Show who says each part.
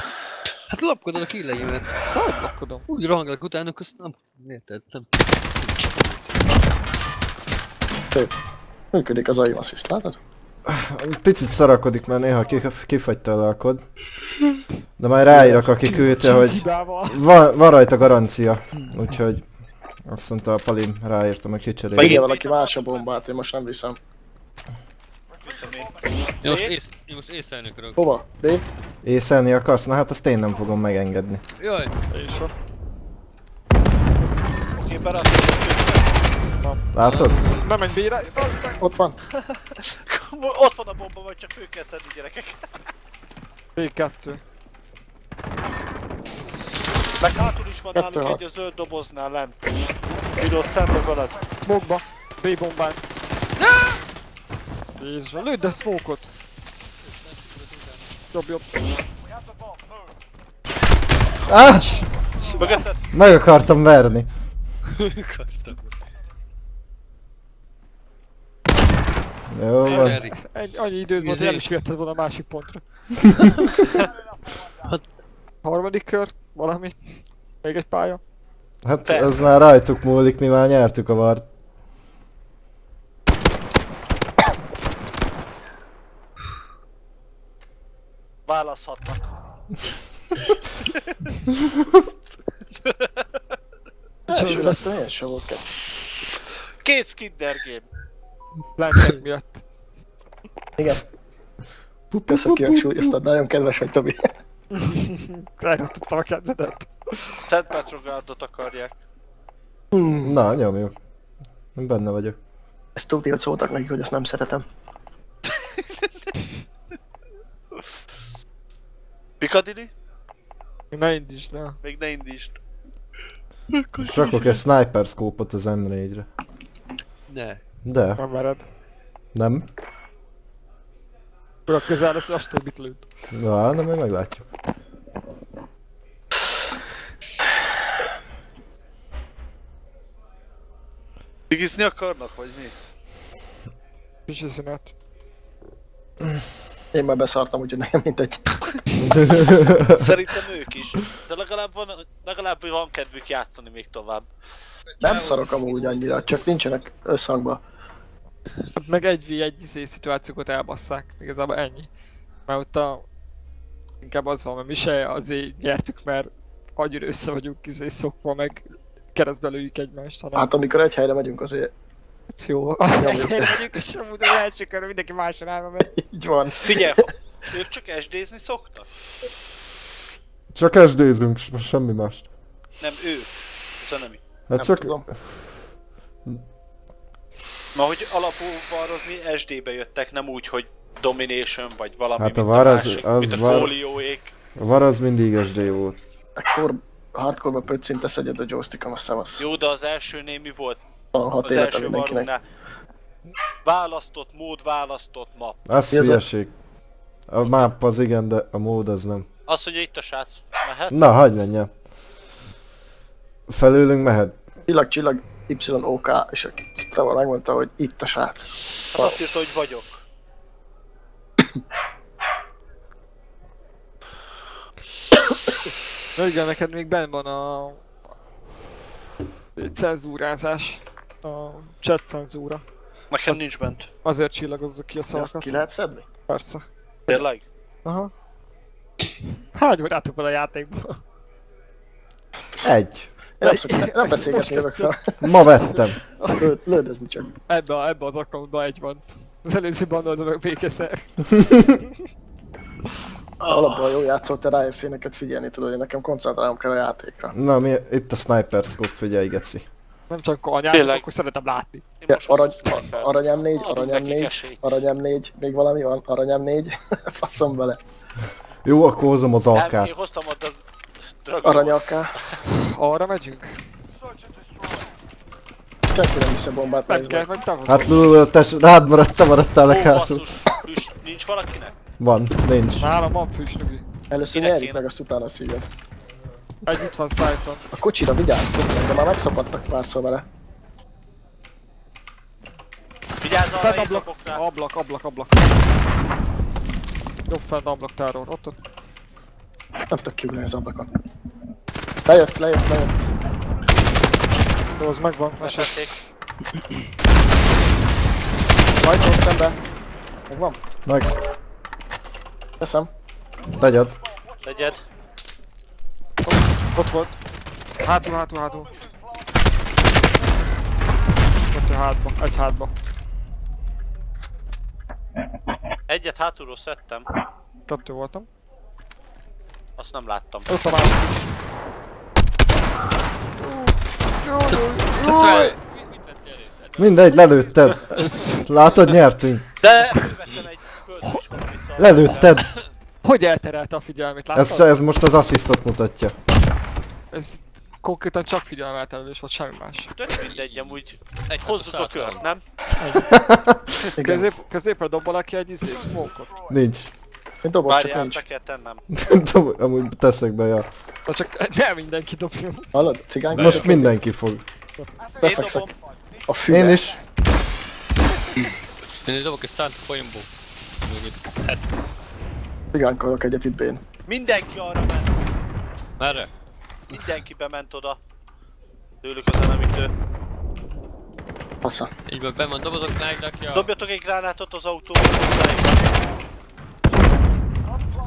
Speaker 1: Hát lopkodod a killeimet.
Speaker 2: Hogy lakkodom?
Speaker 1: Úgy rohanglak utánuk, azt nem... Érted? Nem...
Speaker 3: Működik az aim assist, látod?
Speaker 4: Picit szarakodik, mert néha kif- kifagyta a alkod. De majd ráírok, aki küldte, hogy van, van rajta garancia. Úgyhogy azt mondta a Palim, ráírtam, hogy kicserélj.
Speaker 5: Megint-
Speaker 3: valaki más a bombát, én most nem viszem.
Speaker 5: Viszem én.
Speaker 1: Én most,
Speaker 5: B?
Speaker 1: ész, én most észlelni akarok.
Speaker 3: Hova? B?
Speaker 4: Észelni akarsz? Na hát azt én nem fogom megengedni.
Speaker 1: Jaj!
Speaker 2: És.
Speaker 5: Oké, beraktam.
Speaker 4: Látod?
Speaker 2: Nem menj meg!
Speaker 3: Ott van.
Speaker 5: Ott van a bomba, vagy csak fő kell szedni gyerekek.
Speaker 2: B2.
Speaker 5: Meg hátul is van
Speaker 3: Kettő
Speaker 5: náluk
Speaker 3: hat.
Speaker 5: egy a zöld doboznál lent. Ott szembe veled.
Speaker 2: Smoke-ba. B-bombán. Jézus, lőd a smoke-ot. Jobb, jobb.
Speaker 4: Ah! Meg akartam verni.
Speaker 1: Akartam.
Speaker 4: Jó van.
Speaker 2: Egy, annyi időd volt, el is jötted volna a másik pontra. Harmadik kör, valami. Még egy pálya.
Speaker 4: Hát
Speaker 5: Persze.
Speaker 4: ez már rajtuk múlik, mi már nyertük a vart.
Speaker 5: Választhatnak.
Speaker 3: Első lettem, ilyen sem volt.
Speaker 5: Két Skinder game.
Speaker 2: Lentek miatt.
Speaker 3: Igen. Kösz a kihangsúlyoztad, nagyon kedves vagy Tobi.
Speaker 2: Elrontottam a kedvedet.
Speaker 5: Szent Petrográrdot akarják.
Speaker 4: Na, nyomjuk. Benne vagyok.
Speaker 3: Ezt tudni, hogy szóltak nekik, hogy ezt nem szeretem.
Speaker 5: Piccadilly?
Speaker 2: Még ne indítsd le.
Speaker 5: Még ne indítsd.
Speaker 4: Rakok egy sniper scope-ot az M4-re.
Speaker 1: Ne.
Speaker 4: De,
Speaker 2: Nem mered.
Speaker 4: nem.
Speaker 2: Urak közel lesz, azt mit lőtt.
Speaker 4: Na, de majd meglátjuk.
Speaker 5: Bigizni akarnak, vagy mi?
Speaker 2: Kicsi szünet.
Speaker 3: Én már beszartam, úgyhogy nekem mindegy.
Speaker 5: Szerintem ők is. De legalább van, legalább van kedvük játszani még tovább.
Speaker 3: Nem szarok amúgy annyira, csak nincsenek összhangba.
Speaker 2: Hát meg egy v egy izé szituációkat elbasszák. Igazából ennyi. Mert ott a... Inkább az van, mert mi se azért nyertük, mert annyira össze vagyunk izé szokva, meg keresztbe lőjük egymást, hanem hát,
Speaker 3: Hát amikor egy helyre megyünk, azért
Speaker 2: jó.
Speaker 3: Nyomjuk.
Speaker 2: Egy helyre megyünk, és amúgy első körön mindenki más irányba megy.
Speaker 3: így van.
Speaker 5: Figyelj, ők csak SD-zni szoktak?
Speaker 4: Csak SD-zünk, semmi más.
Speaker 5: Nem ők. Zanemi.
Speaker 4: Hát
Speaker 3: Nem
Speaker 4: csak...
Speaker 3: tudom.
Speaker 5: Ma hogy alapú varozni SD-be jöttek, nem úgy, hogy Domination vagy valami,
Speaker 4: Hát a
Speaker 5: mint
Speaker 4: var az-
Speaker 5: másik,
Speaker 4: az
Speaker 5: mint a
Speaker 4: var-
Speaker 5: fólióék.
Speaker 4: A var az mindig SD volt.
Speaker 3: Ekkor hardcore-ba pöccintesz egyet a joystickon, a szavasz.
Speaker 5: Jó, de az első némi volt
Speaker 3: Van hat
Speaker 5: az első
Speaker 3: mindenkinek.
Speaker 5: varunknál. Választott mód, választott map.
Speaker 4: Az
Speaker 3: a-
Speaker 4: hülyeség. A map az igen, de a mód az nem.
Speaker 5: Az, hogy itt a srác mehet.
Speaker 4: Na, hagyd menjen. Felőlünk mehet.
Speaker 3: Csillag, csillag, YOK, és a Trevor megmondta, hogy itt a srác.
Speaker 5: Azt írta, hogy vagyok.
Speaker 2: Na igen, neked még benn van a... cenzúrázás. A chat cenzúra.
Speaker 5: Nekem
Speaker 2: Az-
Speaker 5: nincs bent.
Speaker 2: Azért csillagozzuk ki a szavakat.
Speaker 3: ki lehet szedni?
Speaker 2: Persze.
Speaker 5: Tényleg?
Speaker 2: Aha. Hány órátok van a játékban?
Speaker 4: Egy.
Speaker 3: Nem, szoktam, nem beszélgetni
Speaker 2: Most
Speaker 3: ezekről.
Speaker 4: Ma vettem.
Speaker 3: Lő, lődözni csak.
Speaker 2: Ebbe, a, ebbe az accountban egy van. Az előző bandolda meg békeszer.
Speaker 3: Alapból jó játszott, te ráérsz éneket figyelni tudod, hogy nekem koncentrálnom kell a játékra.
Speaker 4: Na, mi, itt a sniper scope, figyelj, geci.
Speaker 2: Nem csak anyát,
Speaker 5: Tényleg.
Speaker 2: akkor szeretem látni.
Speaker 3: Ja, arany, arany M4,
Speaker 5: Adunk
Speaker 3: arany
Speaker 5: nekik
Speaker 3: M4,
Speaker 5: esélyt.
Speaker 3: arany M4, még valami van, arany M4, faszom bele.
Speaker 4: Jó, akkor hozom az AK-t.
Speaker 5: én hoztam a drag... Dragon.
Speaker 3: Arany AK,
Speaker 2: Arra megyünk?
Speaker 3: nem hisz a bombát
Speaker 2: Nem kell,
Speaker 3: meg.
Speaker 2: tavasz.
Speaker 4: Hát Lulu, te rád maradt, te maradtál a hátul.
Speaker 5: füst, nincs valakinek?
Speaker 4: Van, nincs.
Speaker 2: Nálam van füstnögi.
Speaker 3: Először nyerjük meg, azt utána szíved.
Speaker 2: Egy itt van szájton.
Speaker 3: A kocsira vigyáztok de már megszapadtak párszor vele.
Speaker 5: Vigyázz arra,
Speaker 2: ablak, ablak, ablak, ablak. Jobb fent ablak terror, ott ott.
Speaker 3: Nem tudok kiugrani az ablakon. Lejött, lejött, lejött.
Speaker 2: Jó, az megvan, eset.
Speaker 5: Esették.
Speaker 3: Majd ott szembe. Megvan?
Speaker 4: Meg,
Speaker 3: Teszem.
Speaker 4: tegyed.
Speaker 5: Tegyed.
Speaker 2: Ott volt. Hátul, hátul, hátul. Kettő hátba, egy hátba.
Speaker 5: Egyet hátulról szedtem.
Speaker 2: Kettő voltam.
Speaker 5: Azt nem láttam.
Speaker 2: Ott a másik.
Speaker 4: Mindegy, lelőtted. Látod, nyertünk.
Speaker 5: De.
Speaker 4: Lelőtted.
Speaker 2: Hogy elterelte a figyelmét, láttad?
Speaker 4: Ez, ez most az asszisztot mutatja.
Speaker 2: Ez konkrétan csak figyelmeltelődés volt, semmi más.
Speaker 5: Tök mindegy, amúgy
Speaker 1: Egy
Speaker 5: hozzuk a kört, nem?
Speaker 2: Közép, középre dobol ki egy izé, smoke-ot.
Speaker 4: Nincs.
Speaker 3: Én dobok, csak
Speaker 5: Várjál,
Speaker 3: nincs.
Speaker 5: be kell tennem.
Speaker 4: Dob- Amúgy teszek be, ja.
Speaker 2: De csak nem mindenki dobjon.
Speaker 3: Hallod? Cigány?
Speaker 4: Most mindenki fog.
Speaker 3: Befekszek. A füve.
Speaker 4: Én is.
Speaker 1: Én dobok egy stunt. Hát,
Speaker 3: Cigánykodok egyet itt bén.
Speaker 5: Mindenki arra ment.
Speaker 1: merre?
Speaker 5: Mindenki bement oda. Tőlük az enemítő.
Speaker 3: Fasza.
Speaker 1: Így van, benn van dobozok, nájrakja.
Speaker 5: Dobjatok egy gránátot az autóba, hozzájuk.